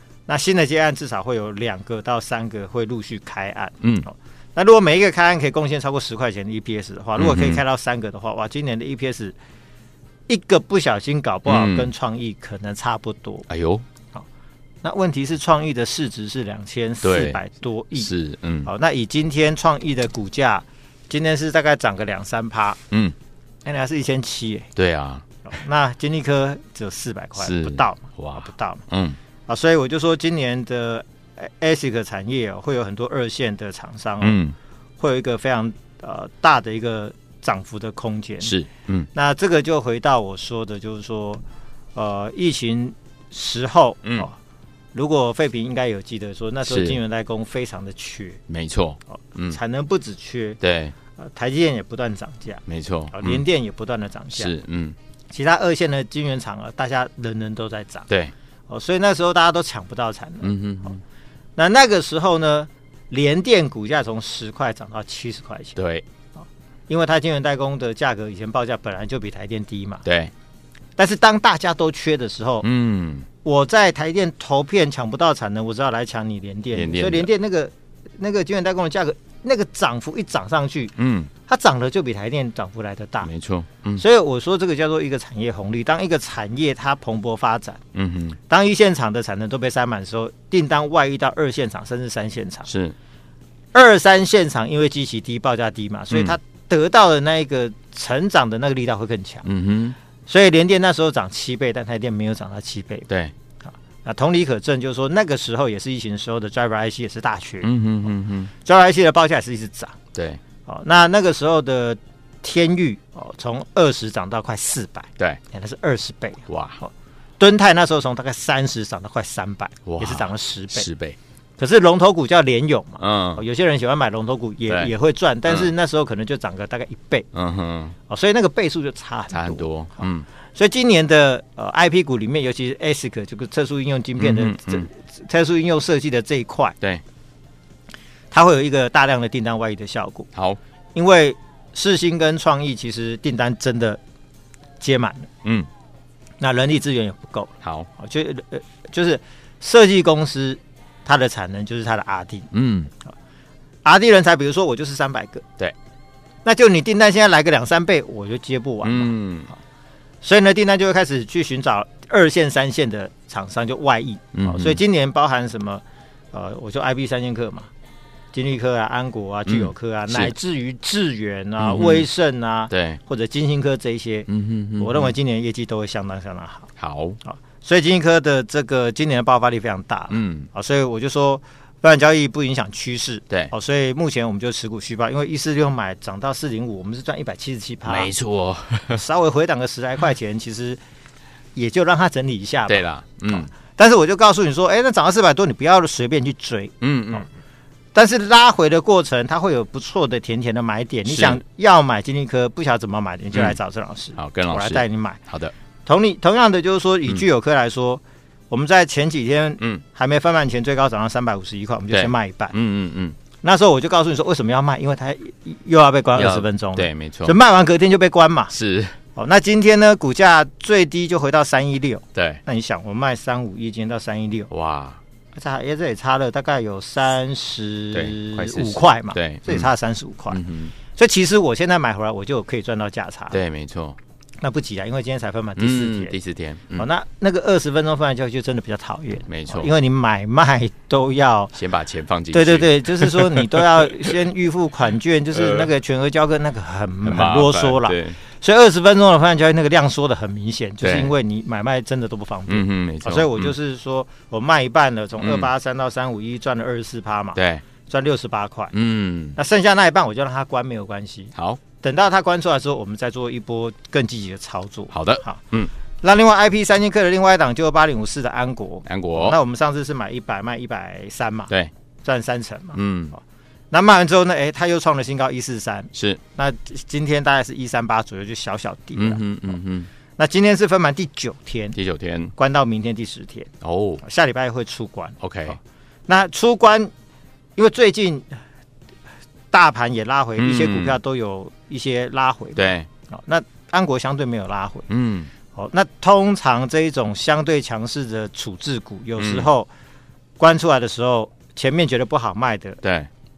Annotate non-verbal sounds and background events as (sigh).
那新的接案至少会有两个到三个会陆续开案。嗯，那如果每一个开案可以贡献超过十块钱的 EPS 的话，如果嗯可以哼开到三个的话，哇，今年的 EPS 一个不小心搞不好嗯跟创意可能差不多。哎呦，那问题是创意的市值是两千四对百多亿，是，嗯，好，那以今天创意的股价，今天是大概涨个两三趴，哎嗯，那还是一千七耶。对啊，哦那金利科只有四百块，是不到嘛，啊哇不，到嘛，嗯，啊，所以我就说今年的呃 ASIC 产业、哦、会有很多二线的厂商、哦，嗯，会有一个非常呃大的一个涨幅的空间。，是，嗯那这个就回到我说的，就是说，呃，疫情时候，嗯哦，如果费平应该有记得说，那时候是金源代工非常的缺，没错，哦嗯产能不止缺，对，呃，台积电也不断涨价，没错啊，，联嗯电也不断的涨价，是，嗯，其他二线的晶圆厂啊，大家人人都在涨，对，哦，所以那时候大家都抢不到产能。嗯哼哼，那那个时候呢，联电股价从十块涨到七十块钱，对因为它晶圆代工的价格以前报价本来就比台电低嘛。对，但是当大家都缺的时候，嗯，我在台电投片抢不到产能，我只好来抢你联电，联电的所以联电那个那个晶圆代工的价格，那个涨幅一涨上去，嗯，它涨的就比台电涨幅来的大。没错，嗯啊所以我说这个叫做一个产业红利。当一个产业它蓬勃发展，嗯哼，当一线厂的产能都被塞满的时候，订单外溢到二线厂甚至三线厂。是，二三线厂因为基期低、报价低嗯嘛，所以它得到的那一个成长的那个力道会更强。嗯哼，所以联电那时候涨七倍，但台电没有涨到七倍。对，那同理可证，就是说那个时候也是疫情时候的 driver IC 也是大缺、嗯哼哼哼， d r i v e r IC 的报价也是一直涨。对哦，那那个时候的天域哦，从二十涨到快四百，对，哎那是二十倍。哇，敦泰那时候从大概三十涨到快三百，哇也是涨了十倍。十倍，可是龙头股叫联勇嘛、哦嗯有些人喜欢买龙头股也对也会赚，但是那时候可能就涨个大概一倍、嗯哼，哦，所以那个倍数就差很多。差很多，嗯，所以今年的呃 IP 股里面，尤其是 ASIC 这个特殊应用晶片的、嗯嗯这特殊应用设计的这一块，对，它会有一个大量的订单外溢的效果，好，因为世新跟创意其实订单真的接满了，嗯，那人力资源也不够。好，哦，就呃就是设计公司它的产能就是它的 R D 嗯， R D 人才，比如说我就是三百个，对，那就你订单现在来个两三倍，我就接不完嘛，嗯所以呢订单就会开始去寻找二线、三线的厂商就外溢，嗯哦，所以今年包含什么？呃，我就 I B 三剑客嘛。金利科啊、安国啊、聚友科啊，嗯是乃至于智源啊、嗯哼威盛啊，对，或者金星科这一些，嗯哼哼，我认为今年业绩都会相当相当好。好，所以金星科的这个今年的爆发力非常大。嗯，啊，所以我就说，分盘交易不影响趋势。对，哦，所以目前我们就持股续报，因为一四六买涨到四零五，我们是赚一百七十七趴，没错， (laughs) 稍微回档个十来块钱，其实也就让它整理一下吧。对了，嗯但是我就告诉你说，哎，那涨到四百多，你不要随便去追。嗯嗯，但是拉回的过程，它会有不错的甜甜的买点。你是想要买金利科，不晓得怎么买的，你就嗯来找郑老师，好，跟我老来师，带你买。好的，同理，同样的就是说，以嗯聚友科来说，我们在前几天嗯还没翻盘前，最高涨到三百五十一块，我们就对先卖一半。嗯嗯嗯，那时候我就告诉你说为什么要卖，因为它又要被关二要十分钟，，对，没错就，卖完隔天就被关嘛。是，哦，那今天呢，股价最低就回到三一六，对，那你想，我卖三五一，今天到三一六，啊哇，差哎也这也差了大概有三对十快40五块嘛，对这也差三十五块。嗯哼，所以其实我现在买回来，我就可以赚到价差。，对，没错，那不急啊，因为今天才分满第四嗯，天。第四天，哦，嗯，那那个二十分钟分完交易就真的比较讨厌，没错哦因为你买卖都要，先把钱放进去，对对，对，就是说你都要先预付 (laughs) 款券，就是呃那个全额交割那个很很很麻烦啰嗦啦。对，所以二十分钟的分完交易那个量缩的很明显，就是对因为你买卖真的都不方便。嗯哼，没啊错，所以我就嗯是说我卖一半了，从嗯二八三到三五一赚了二十四趴嘛，对，赚六十八块。嗯，那剩下那一半我就让它关没有关系，好等到它关出来之后，我们再做一波更积极的操作。好的，好，嗯，那另外 IP 三千克的另外一档就是八零五四的安国，哦安国，那我们上次是买一百卖一百三嘛，对，赚三成嘛。嗯，那卖完之后呢，哎，它又创了新高一四三，是，那今天大概是一三八左右，就小小跌嗯了。哼，嗯哼，那今天是分盘第九天，第九天，关到明天第十天，哦下礼拜会出关。 ，OK，那出关，因为最近呃大盘也拉回，嗯一些股票都有一些拉回。，对，哦，那安国相对没有拉回。嗯，哦，那通常这一种相对强势的处置股，有时候关出来的时候，前面觉得不好卖的，对，